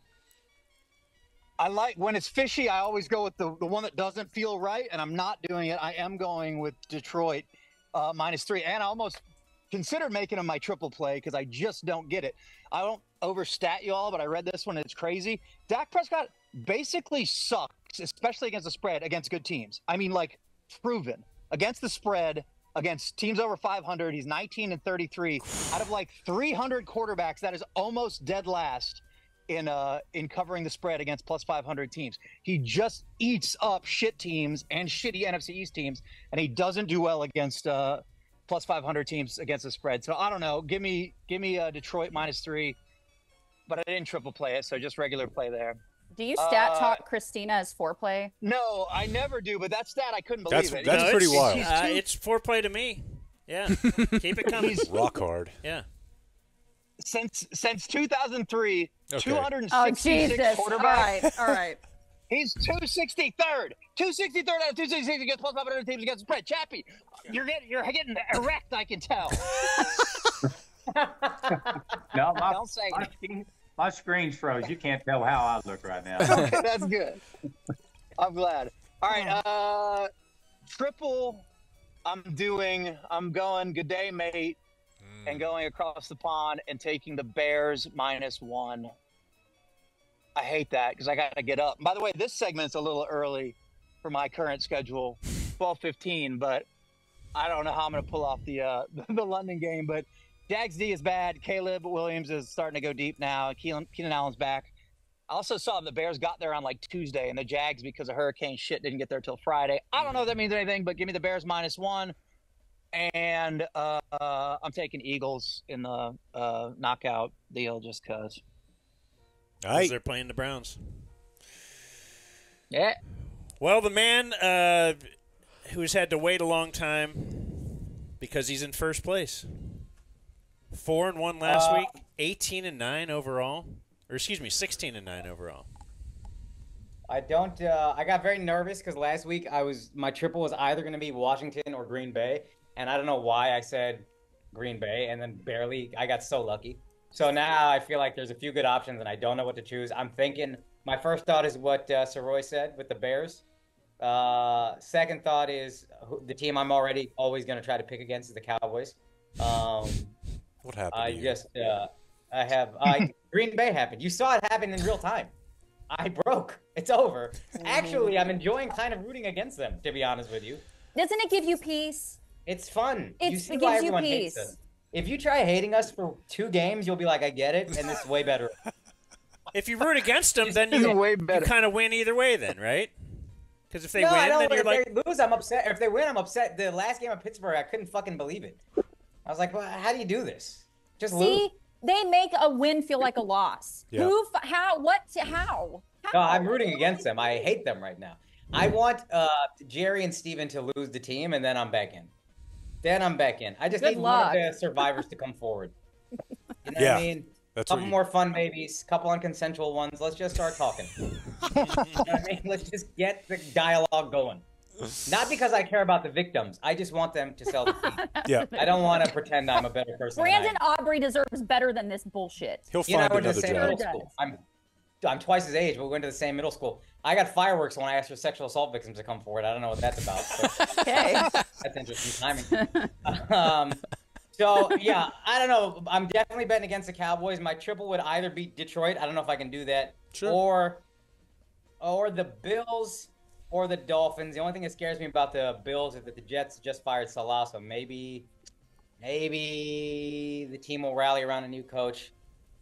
I like when it's fishy. I always go with the, the one that doesn't feel right, and I'm not doing it. I am going with Detroit uh, minus three, and I almost considered making him my triple play because I just don't get it. I don't overstat you all, but I read this one. It's crazy. Dak Prescott basically sucks, especially against the spread against good teams. I mean, like proven against the spread against teams over 500. He's 19 and 33 out of like 300 quarterbacks. That is almost dead last in uh in covering the spread against plus 500 teams. He just eats up shit teams and shitty NFC East teams, and he doesn't do well against uh plus 500 teams against the spread. So I don't know. Give me give me uh, Detroit minus three, but I didn't triple play it, so just regular play there. Do you stat Uh, talk Christina as foreplay? No, I never do, but that's that stat I couldn't believe That's- it. that's No, pretty it's, wild. Uh, it's foreplay to me. Yeah, keep it coming. He's, rock hard. Yeah. since since 2003, Okay. 266 Oh Jesus! All quarterbacks. right, all right. He's 263rd. 263rd out of 266 against plus 500 teams against the spread. Chappy, you're getting you're getting erect, I can tell. No, my, Don't say my, it. screen, my screen's froze. You can't tell how I look right now. Okay, that's good. I'm glad. All right, uh triple I'm doing I'm going good day, mate, and going across the pond and taking the Bears minus one. I hate that because I gotta get up. By the way, this segment's a little early for my current schedule, 12:15, but I don't know how I'm gonna pull off the uh the London game. But Jags D is bad. Caleb Williams is starting to go deep now. Keenan, Keenan Allen's back. I also saw the Bears got there on like Tuesday, and the Jags, because of hurricane shit, didn't get there till Friday. I don't know if that means anything, but give me the Bears minus one. And uh, uh, I'm taking Eagles in the uh, knockout deal just because. All 'cause right. They're playing the Browns. Yeah. Well, the man uh, who's had to wait a long time because he's in first place. Four and one last Uh, week, eighteen and nine overall, or excuse me, sixteen and nine overall. I don't. Uh, I got very nervous because last week I was my triple was either going to be Washington or Green Bay, and I don't know why I said Green Bay, and then barely I got so lucky. So now I feel like there's a few good options, and I don't know what to choose. I'm thinking my first thought is what uh, Sirois said with the Bears. Uh, second thought is the team I'm already always going to try to pick against is the Cowboys. Um, What happened? I to you? just uh, I have I Green Bay happened. You saw it happen in real time. I broke. It's over. Actually, I'm enjoying kind of rooting against them. To be honest with you, Doesn't it give you peace? it's fun. you It's- see it why gives you everyone hates peace. Us. If you try hating us for two games, you'll be like, I get it, and this is way better. If you root against them, then you, way you kind of win either way, then, right? Because if they no, I win, don't. then you're If like, they lose, I'm upset. If they win, I'm upset. The last game of Pittsburgh, I couldn't fucking believe it. I was like, well, how do you do this? Just lose. See, they make a win feel like a loss. Yeah. Who? f- How? What? How? No, How? I'm rooting against them. I hate them right now. I want uh, Jerry and Stephen to lose the team, and then I'm back in. Then I'm back in. I just Good need luck. one of the survivors to come forward. You know Yeah, what I mean? That's what couple you, more fun babies, couple unconsensual ones. Let's just start talking. you know what I mean? Let's just get the dialogue going. Not because I care about the victims. I just want them to sell the feed. yeah. I don't want to pretend I'm a better person. than I Brandon am. Aubrey deserves better than this bullshit. He'll You and I find went to the another job. I'm, I'm twice his age, but we went to the same middle school. I got fireworks when I asked for sexual assault victims to come forward. I don't know what that's about. but Okay. that's interesting timing. um, so yeah, I don't know. I'm definitely betting against the Cowboys. My triple would either beat Detroit. I don't know if I can do that, Sure. or or the Bills or the Dolphins. The only thing that scares me about the Bills is that the Jets just fired Salah, so maybe maybe the team will rally around a new coach.